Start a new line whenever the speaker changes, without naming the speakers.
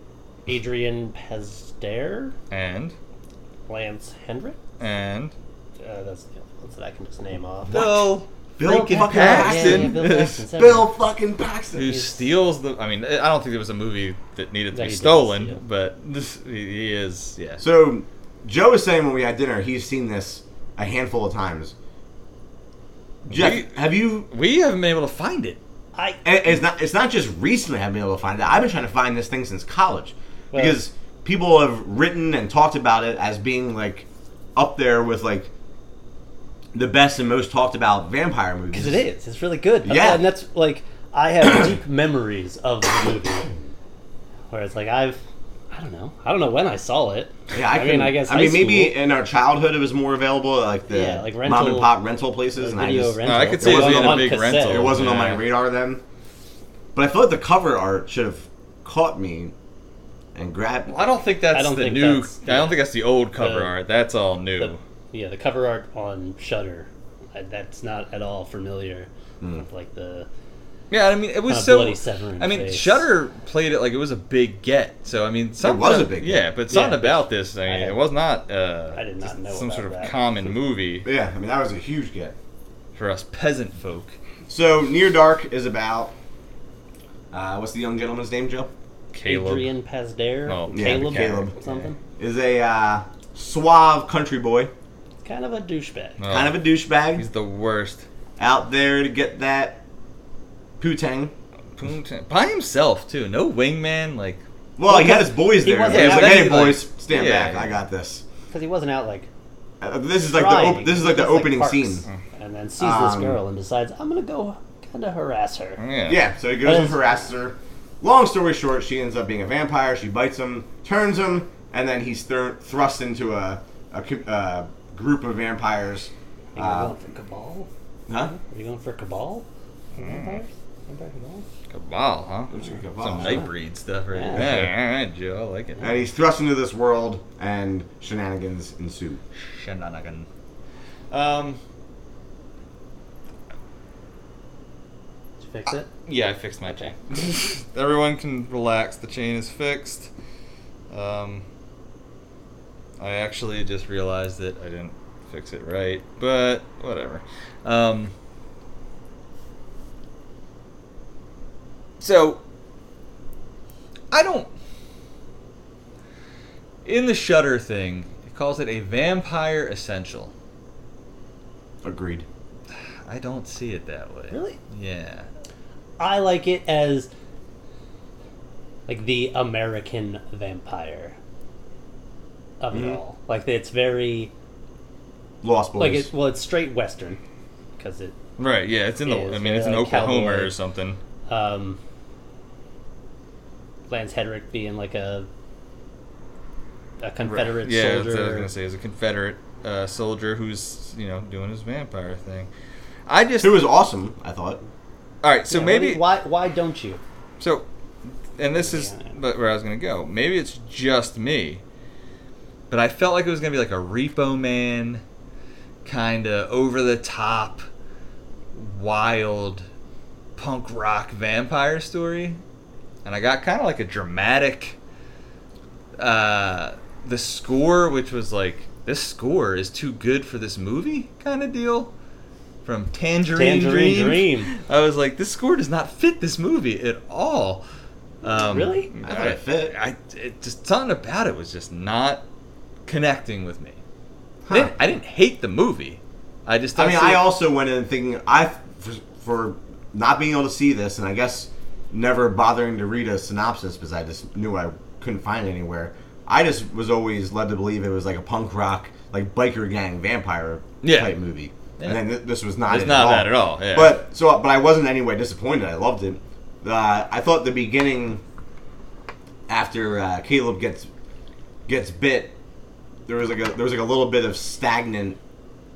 Adrian Pazder,
and
Lance Hendrick.
and
Uh, that's the only ones that I can just name off.
Bill
Bill
freaking
fucking
Paxton,
Paxton.
Yeah, Bill Paxton, so-
Bill fucking Paxton.
who steals the. I mean, I don't think there was a movie that needed to
That
be
he didn't
stolen,
steal.
but this he he is. Yeah.
So Joe was saying when we had dinner, he's seen this a handful of times. Jeff,
We-
have you?
we haven't been able to find it.
I
and It's not. It's not just recently I've been able to find it. I've been trying to find this thing since college
Well-
because people have written and talked about it as being like up there with like the best and most talked about vampire movies.
because it is. It's really good.
Yeah.
and that's like I have deep memories of the movie, whereas like I've I don't know I don't know when I saw it.
Yeah, I,
I
can,
mean I guess
I
high
mean, maybe
school.
in our childhood it was more available, like the
Yeah, like
mom and
rental-
pop rental places, and I
video
just
rental.
I could see it
wasn't
being a
on
big
cassette.
rental.
It wasn't on my
Yeah.
radar then. But I feel like the cover art should have caught me and grabbed.
I don't think that's
I don't
the
think
new.
that's-
I don't think that's the old cover
The-
art. That's all new.
The, yeah, the cover art on Shutter. That's not at all familiar.
Hmm.
with, Like the
Yeah, I mean, it was
Kinda
so.
bloody severing
I mean,
face.
Shutter played it like it was a big get. So I mean, something
was a big get.
yeah, but something
Yeah.
about this. I mean,
had-
it was not. Uh,
I did not
just
know
some
about
sort of
that.
common movie
Yeah, I mean that was a huge get.
for us peasant folk.
So Near Dark is about. Uh, what's the young gentleman's name, Joe?
Caleb.
Adrian Pazder,
Oh, yeah,
Caleb,
Caleb.
something.
Is a uh, suave country boy,
Kind of a douchebag.
Oh,
kind of a douchebag,
He's the worst.
out there to get that putang.
Poontang- By himself too. No wingman. Like
Well, he had
because
his boys
he
there. but
wasn't
He was
out
like,
there,
"Hey,
like-
boys, stand
Yeah,
back.
yeah.
I got this."
Because he wasn't out like
Uh, this is like
crying.
the op- this is like the
Just, like,
opening
barks.
scene.
Hmm.
and then sees this
Um, hmm.
girl and decides I'm gonna go kind of harass her.
yeah.
Yeah, so he goes and
Yes.
harasses her. Long story short, she ends up being a vampire. She bites him, turns him, and then he's thr- thrust into a, a, co- uh group of vampires.
Are you going
Uh,
for cabal?
huh?
Are you going for cabal? Vampires? Vampire cabal?
Cabal, huh?
Looks like Cabal,
Some
huh?
nightbreed stuff, right?
Yeah.
there. Yeah, all right, Joe, I like it.
And he's thrust into this world, and shenanigans ensue.
Shenanigan. Um,
Did you fix it?
Yeah, I fixed my chain. Everyone can relax. The chain is fixed. Um, I actually just realized that I didn't fix it right, but whatever. Um, so I don't. in the Shutter thing, it calls it a vampire essential.
Agreed.
I don't see it that way.
Really?
Yeah.
I like it as like the American vampire of it
Mhm.
all. Like it's very
Lost Boys.
like it's well, it's straight western because it.
Right. Yeah. It's in the.
Is,
I mean, it's
uh,
in Oklahoma
cowboy.
or something.
Um, Lance Hedrick being like a a Confederate
yeah, that's
soldier.
what I was gonna say. Is a Confederate uh, soldier who's you know doing his vampire thing. I just.
Who was awesome, I thought.
all right. So
Yeah,
maybe.
why why don't you?
So, and this is
Yeah.
but where I was gonna go. Maybe it's just me, but I felt like it was gonna be like a Repo Man, kind of over the top, wild, punk rock vampire story, and I got kind of like a dramatic. Uh, the score, which was like this score is too good for this movie, kind of deal, from Tangerine,
Tangerine
Dream.
Dream.
I was like, this score does not fit this movie at all. Um,
Really?
I thought it fit.
I it just something about it was just not connecting with me. I,
Huh.
didn't, I didn't hate the movie. I just
I
don't
mean,
see-
I also went in thinking I for, for not being able to see this, and I guess never bothering to read a synopsis because I just knew I couldn't find it anywhere. I just was always led to believe it was like a punk rock, like biker gang vampire
Yeah.
type movie,
Yeah.
and then th- this was not.
It's
it
not that at all, yeah.
But so, but I wasn't in any way disappointed. I loved it. Uh, I thought the beginning after uh, Caleb gets gets bit. There was like a there was like a little bit of stagnant